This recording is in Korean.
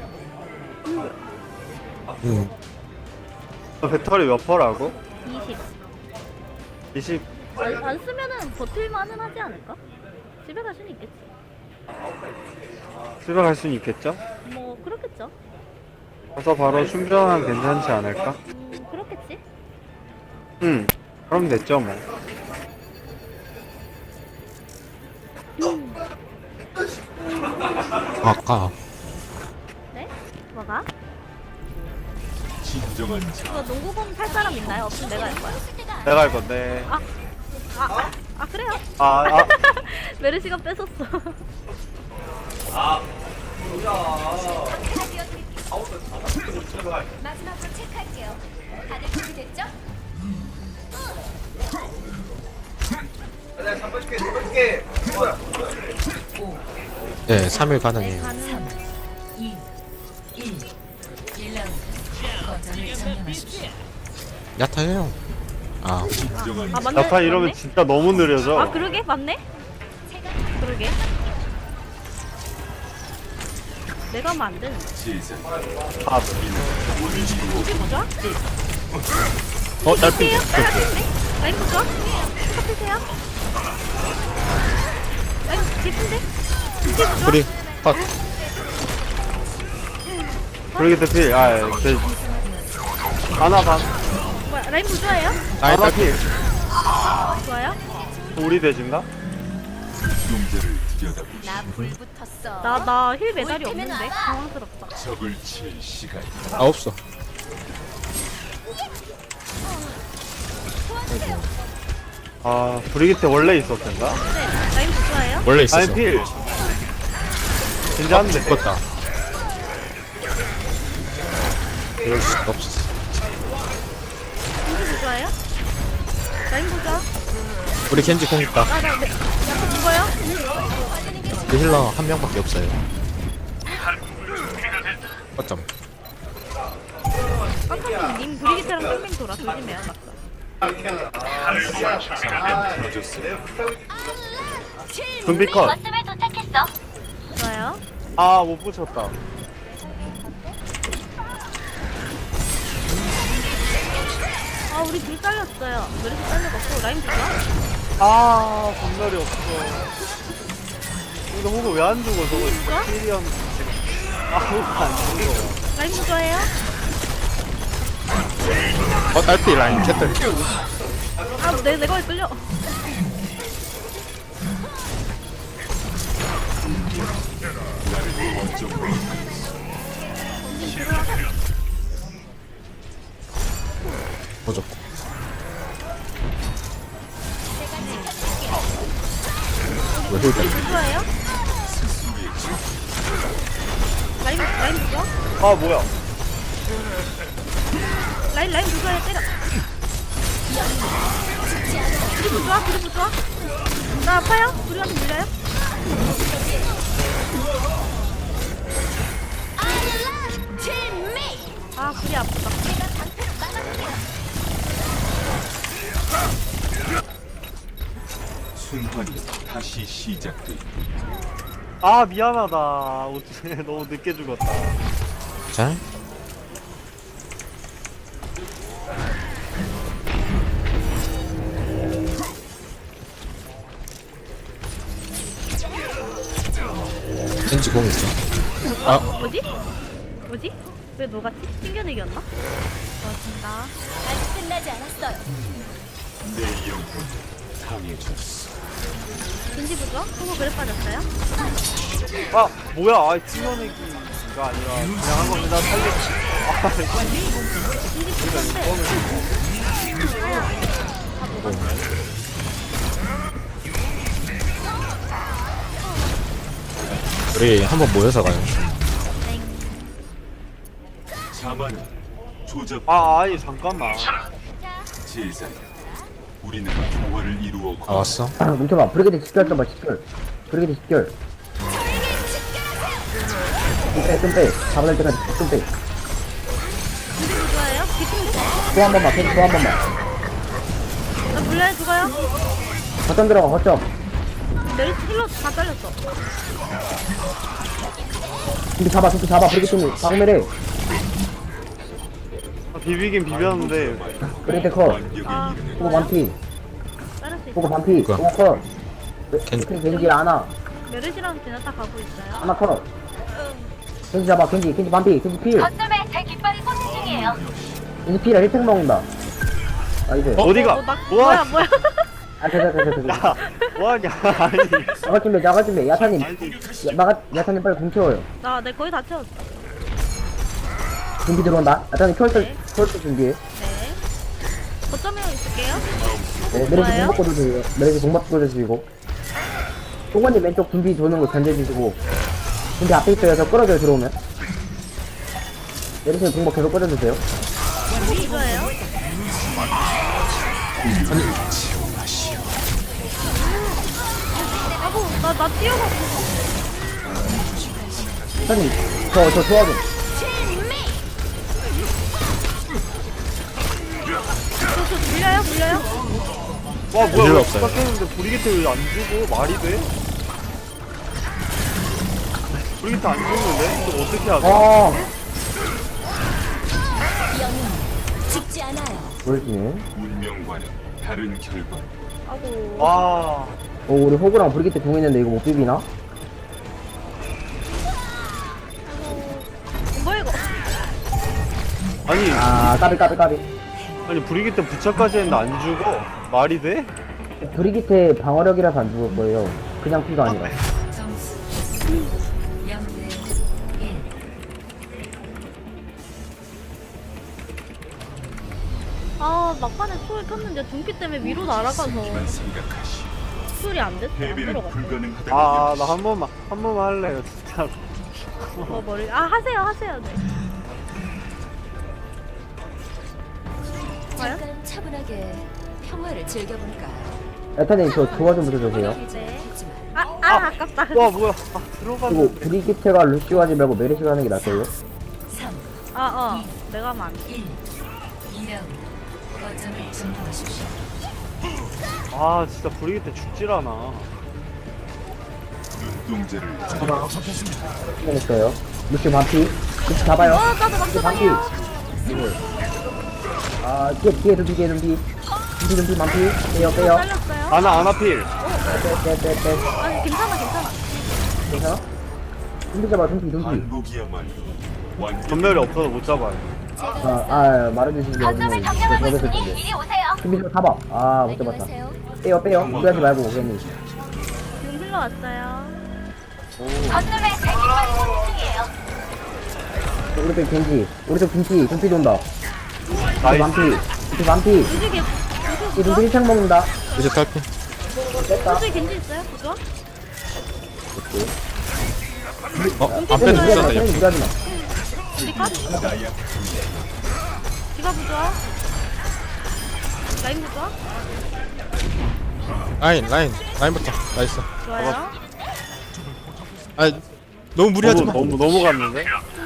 응. 너 배터리 몇 퍼라고? 20. 20. 안, 안 쓰면은 버틸만은 하지 않을까? 집에 갈 수는 있겠지. 집에 갈 수는 있겠죠? 뭐 그렇겠죠. 가서 바로 충전하면 괜찮지 않을까? 음 그렇겠지. 응. 그럼 됐죠 뭐. 아까 네? 뭐가? 진정한 이거 농구공 탈 사람 있나요? 없으면 내가 할 거야. 내가 할 건데. 아, 아, 아, 아 그래요? 아, 아. 메르시가 뺏었어. 마지막으로 체크할게요. 다들 준비됐죠? 네 3일 가능해요. 가는 2, 1, 1라운드. 거점을 점령하십시오. 야타해요. 아 아 맞네. 야타 이러면 맞네? 진짜 너무 느려져. 아 그러게 맞네. 그러게. 내가 하면 안 되는. 제사 아, 이게 뭐죠? 어 딸피. 피해요? 빨간색인데? 라인 보죠? 커피세요? 라인 깊은데? 프리 컷. 그러게 대필. 아, 예, 대. 하나 반. 뭐야 라인 보조예요? 아이 하나 딸피. 필. 좋아요? 우리 들여다보시 나불 붙었어. 나나 힐 메달이 없는데 당황스럽다. 적을 칠 시간 아 없어. 아, 브리기테 원래 있었던가? 네 라인 보조예요? 원래 있었어. 아니, 필. 진짜인데. 죽었다. 이럴 수가 없었어. 겐지 보조예요? 라인 보조? 우리 켄지 공 있다. 아나 네. 약간 죽어요? 그 힐러 한 명밖에 없어요. 어쩜? 깜짝님 님 브리기테랑 뺑뺑 돌아 조심해요. 터졌어요. 준비 컷. 거점에 도착했어. 좋아요. 아, 못 붙였다. 아 우리 둘 잘렸어요. 메르시 잘려갖고 라인 보조? 아, 분멸이 없어. 근데 호구 왜안 죽어, 저거. 진짜? 필이었 아, 호구 안 죽어. 라인 보조예요? 어 딸피 라인 캐틀. 아 내, 내가 왜 끌려? 보죠. 왜 힐? 우리 보조예요? 라인 라인 보조? 아, 뭐야. 라인 라인 보조해 때려. 우리 보조아 우리 보조아. 나 아파요? 우리 한테 물려요? 시 시작돼. 아, 미안하다. 어째 너무 늦게 죽었다. 자. 켄지 공 있어. 아 뭐지? 뭐지? 왜 녹았지? 튕겨내기 였나? 고맙습니다. 아직 끝나지 않았어요. 내 영혼 강해졌어. 겐지 보조? 호구 그래 빠졌어요? 아, 뭐야. 아, 튕겨내기가 아니라 그냥 한 겁니다. 살리 아, 겐지 우리 한번 모여서 가요. 아, 아니, 잠깐만. 제사. 우리는 조화를 이루어 아 왔어? 뭉쳐봐. 브리게드 집결 좀봐 집결. 브리게드 집결. 좀 빼, 좀 빼. 잡아낼 때까지 좀 빼. 겐지 보조예요? 깊은데? 또한 번만, 계속 또한 번만. 나 물려요 죽어요? 거점 들어가, 거점. 메르시 힐러 다 잘렸어. 준비 잡아 준비 잡아 브리게팅 박매래 아, 비비긴 비볐는데 브리게팅 컷 아. 보고 반피 수 보고 있어. 반피 그거. 보고 컷 겐- 겐지 겐지 안아 메르시랑 제나타 가고 있어요. 안아 컷 겐지 잡아 겐지 겐지 반피 겐지 필 거점에 제 깃발이 꽂힌 중이에요. 겐지 필 1팩 먹는다 나이스 어? 디가 어, 나, 우와 뭐야 뭐야. 아 잠깐 잠깐 야 뭐하냐 아니 나갈 준비 나갈 준비 야타님 야, 나가 야타님 빨리 공 채워요 나, 내 거의 다 채웠어. 준비 들어온다 야타님 켜올 네. 때 준비해 네. 거점에 있을게요. 네, 메르시 좋아요. 공박 꽂아주세요 메르시 공박 꽂아주시고 송건님 왼쪽 준비 도는 거 견제해주시고 준비 앞에 있어요 저 끌어줘요 들어오면 메르시 공박 계속 꽂아주세요 이거예요. 아고 나, 나 뛰어갔어. 사장님 저저 도와줘 저, 저 물려요? 물려요? 와 뭐야 없어요. 깎였는데 브리게트 왜안 주고 말이 돼? 브리게트 안 주는데? 이거 어떻게 하지? 아 죽지 않아요. 보여주네 운명과는 다른 결과. 아고. 와어 우리 호구랑 브리기트 공 있는데 이거 못 비비나? 뭐야 이거? 아니 아 까비 까비 까비 아니 브리게트 부착까지 했는데 안 주고 말이 돼? 브리기트의 방어력이라서 안 죽을 거예요 그냥 피가 아니라 점수 0대 1. 아 막판에 소리 켰는데 dun기 때문에 위로 날아가서. 소리 안 됐어. 안 들어갔어. 아 여기시. 나한 번만 한 번만 할래요 진짜 로 어 머리. 아 하세요 하세요. 네. 과연? 잠깐 차분하게 평화를 즐겨볼까요? 야타님 저 조화 좀 붙여주세요 네. 하지만 아, 아 아깝다. 와 뭐야 아 그리고 들어가면 브리기트가 루시오 하지 말고 메르시가 하는 게 낫대요 3, 아 어. 내가 하면 안 돼. 1. 2라운드. 거점을 점령하십시오. 아 진짜 브리게트 죽질 않아 눈동자를 했어요 루시오 반피 루시 잡아요 어 나도 루시오 반피. 아 뒤에 뒤에 눈피 뒤에 눈피 눈피 눈피 반피 빼요 빼요 잘렸어요. 아나 아나필 빼빼빼빼 아니 괜찮아 괜찮아. 괜찮아? 눈피 잡아 반복이야말로 완벽. 전멸이 없어서 못 잡아요 아, 아 말해주시기 거점을 점령하고 저랬을 있으니 텐데 이리 오세요. 준비 좀 잡아 아 못 잡았다 안녕하세요. 빼요 빼요 무리하지 말고 괜히 지금 흘러 왔어요. 거점에 제 깃발이 꽂힌 중이에요. 오른쪽 겐지 오른쪽 눈피 눈피 돈다 눈피 나이스 반피 눈피 반피 무지개 이 눈피 1창 먹는다 이제 탈피 뺐다 무지개 겐지 있어요? 그죠? 어? 안 빼도 무리하지 마 디카? 디카 부좋아? 라인 부좋아? 라인 라인 라인부터 나이스 좋아요. 아 너무 무리하지 너무 마 너무 넘어갔는데?